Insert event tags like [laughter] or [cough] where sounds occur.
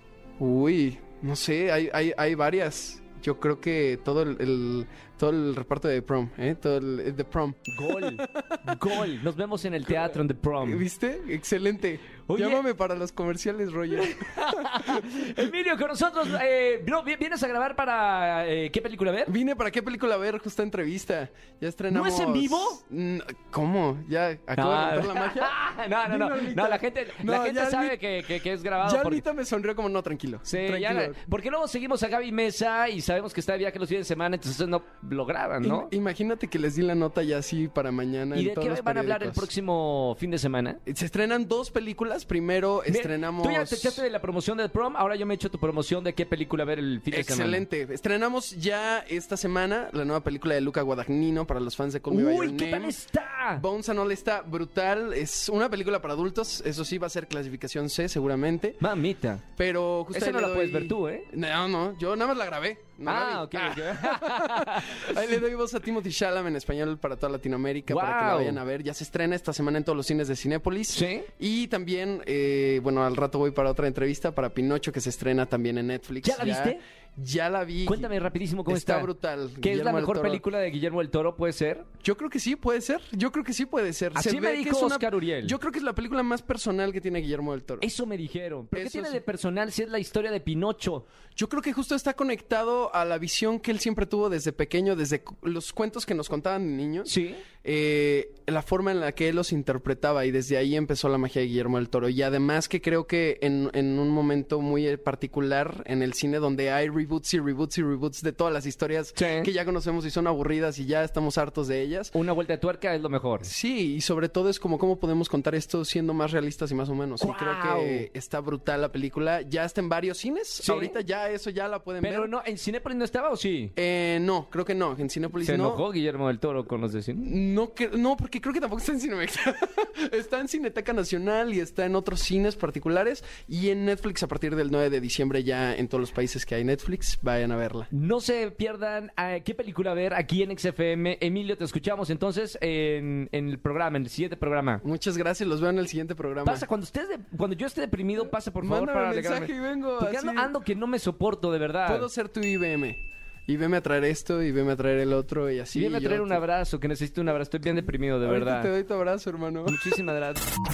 Uy, no sé, hay, hay, hay varias. Yo creo que todo el, el- todo el reparto de prom, ¿eh? todo el, el de prom. Gol. Gol. Nos vemos en el teatro en The Prom. Eh, ¿Viste? Excelente. Oye. Llámame para los comerciales, Roger. Emilio, con nosotros. eh, no, vi- ¿Vienes a grabar para eh, qué película ver? Vine para qué película ver justa entrevista. Ya estrenamos. ¿No es en vivo? Mm, ¿Cómo? Ya acabo de romper la magia. [laughs] no, no, no. Dilo ahorita. No, la gente, la No, gente ya sabe ahorita- que, que- que es grabado. Ya porque- ahorita me sonrió como no, tranquilo. Sí, tranquilo. ya la- porque luego seguimos a Gaby Mesa y sabemos que está de viaje los fines de semana, entonces no lo graban, Im- ¿no? Imagínate que les di la nota ya así para mañana. ¿Y en de todos qué los van a hablar el periódicos. próximo fin de semana? Se estrenan dos películas. Primero Mira, estrenamos. Tú ya te echaste de la promoción del prom, ahora yo me echo tu promoción de qué película ver el fin de semana. Excelente. Estrenamos ya esta semana la nueva película de Luca Guadagnino para los fans de Call Me By Your Uy, ¿qué Name. tal está? Bones and All está brutal. Es una película para adultos. Eso sí, va a ser clasificación C seguramente. Mamita. Pero justo Esa ahí no le la puedes doy- ver tú, ¿eh? No, no, yo nada más la grabé. no la vi. ah, ok, ok. [laughs] [laughs] Ahí le doy voz a Timothy Shalom en español para toda Latinoamérica para que la Wow. vayan a ver. Ya se estrena esta semana en todos los cines de Cinépolis. Sí. Y también, eh, bueno, al rato voy para otra entrevista para Pinocho que se estrena también en Netflix. ¿Ya la viste? Ya la vi. Cuéntame rapidísimo cómo está. Está brutal. ¿Qué es Guillermo la del mejor Toro. película de Guillermo del Toro? ¿Puede ser? Yo creo que sí, puede ser. Yo creo que sí puede ser. Así me ve que dijo es una- Oscar Uriel. Yo creo que es la película más personal que tiene Guillermo del Toro. Eso me dijeron. ¿Pero qué Eso tiene sí. de personal si es la historia de Pinocho? Yo creo que justo está conectado a la visión que él siempre tuvo desde pequeño, desde cu- los cuentos que nos contaban de niños. Sí. eh, la forma en la que él los interpretaba y desde ahí empezó la magia de Guillermo del Toro. Y además que creo que en, en un momento muy eh, particular en el cine donde hay reboots y reboots y reboots de todas las historias Sí. que ya conocemos y son aburridas y ya estamos hartos de ellas. Una vuelta de tuerca es lo mejor. Sí, y sobre todo es como cómo podemos contar esto siendo más realistas y más humanos. Y creo ¡Guau! que está brutal la película. Ya está en varios cines. Sí. Ahorita ya eso ya la pueden Pero ver. no, ¿en Cinépolis no estaba o sí? Eh, no, creo que no. En Cinepolis Se no. enojó Guillermo del Toro con los vecinos. No, que- no, porque creo que tampoco está en Cinemex. [laughs] está en Cineteca Nacional y está en otros cines particulares. Y en Netflix a partir del 9 de diciembre ya en todos los países que hay Netflix, vayan a verla. No se pierdan eh, qué película ver aquí en XFM. Emilio, te escuchamos entonces en, en el programa, en el siguiente programa. Muchas gracias, los veo en el siguiente programa. Pasa, cuando estés de- cuando yo esté deprimido, pasa por favor Mándame para mensaje alegrarme. y vengo Porque así. ando, ando que no me soporto, de verdad. Puedo ser tu IBM. IBM a traer esto, IBM a traer el otro y así. Si bien me yo traer un te- abrazo, que necesito un abrazo. Estoy bien deprimido, de Ahorita verdad. Te doy tu abrazo, hermano. Muchísimas gracias.